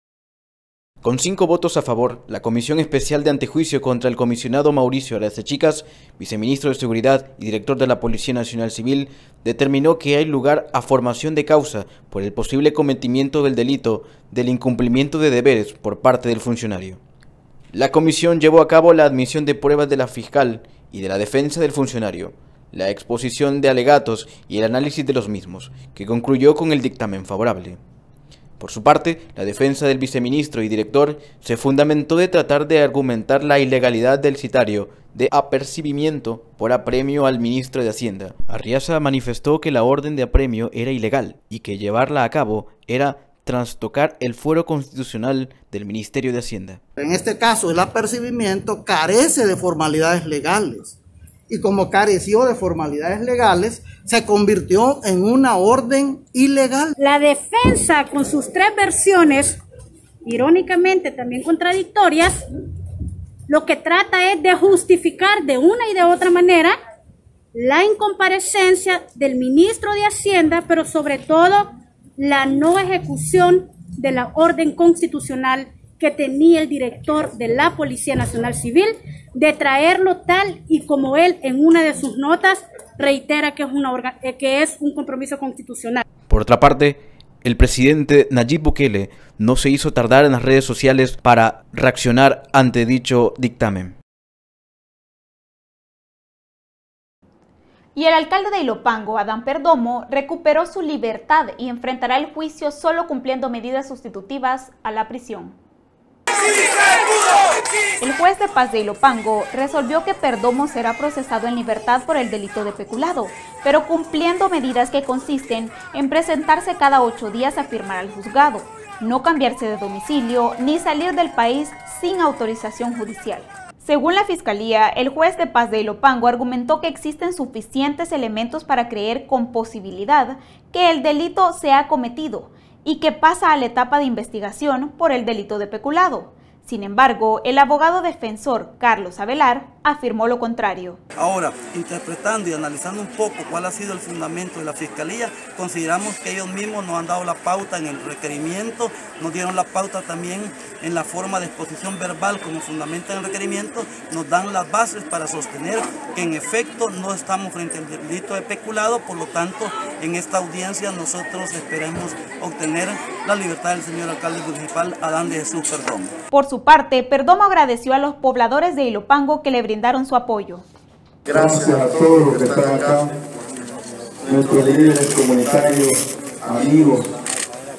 Con cinco votos a favor, la Comisión Especial de Antejuicio contra el comisionado Mauricio Chicas, viceministro de Seguridad y director de la Policía Nacional Civil, determinó que hay lugar a formación de causa por el posible cometimiento del delito del incumplimiento de deberes por parte del funcionario. La comisión llevó a cabo la admisión de pruebas de la fiscal y de la defensa del funcionario, la exposición de alegatos y el análisis de los mismos, que concluyó con el dictamen favorable. Por su parte, la defensa del viceministro y director se fundamentó de tratar de argumentar la ilegalidad del citario de apercibimiento por apremio al ministro de Hacienda. Arriaza manifestó que la orden de apremio era ilegal y que llevarla a cabo era trastocar el fuero constitucional del Ministerio de Hacienda. En este caso, el apercibimiento carece de formalidades legales y como careció de formalidades legales, se convirtió en una orden ilegal. La defensa, con sus tres versiones, irónicamente también contradictorias, lo que trata es de justificar de una y de otra manera la incomparecencia del ministro de Hacienda, pero sobre todo la no ejecución de la orden constitucional que tenía el director de la Policía Nacional Civil de traerlo tal y como él en una de sus notas reitera que es, una eh, que es un compromiso constitucional. Por otra parte, el presidente Nayib Bukele no se hizo tardar en las redes sociales para reaccionar ante dicho dictamen. Y el alcalde de Ilopango, Adán Perdomo, recuperó su libertad y enfrentará el juicio solo cumpliendo medidas sustitutivas a la prisión. El juez de paz de Ilopango resolvió que Perdomo será procesado en libertad por el delito de peculado, pero cumpliendo medidas que consisten en presentarse cada ocho días a firmar al juzgado, no cambiarse de domicilio ni salir del país sin autorización judicial. Según la Fiscalía, el juez de paz de Ilopango argumentó que existen suficientes elementos para creer con posibilidad que el delito se ha cometido y que pasa a la etapa de investigación por el delito de peculado. Sin embargo, el abogado defensor Carlos Avelar afirmó lo contrario. Ahora, interpretando y analizando un poco cuál ha sido el fundamento de la Fiscalía, consideramos que ellos mismos nos han dado la pauta en el requerimiento, nos dieron la pauta también en la forma de exposición verbal como fundamento en el requerimiento, nos dan las bases para sostener que en efecto no estamos frente al delito de peculado, por lo tanto, en esta audiencia nosotros esperemos obtener la libertad del señor alcalde municipal Adán de Jesús Perdomo. Por su parte, Perdomo agradeció a los pobladores de Ilopango que le brindaron su apoyo. Gracias a todos los que están acá, nuestros líderes comunitarios, amigos,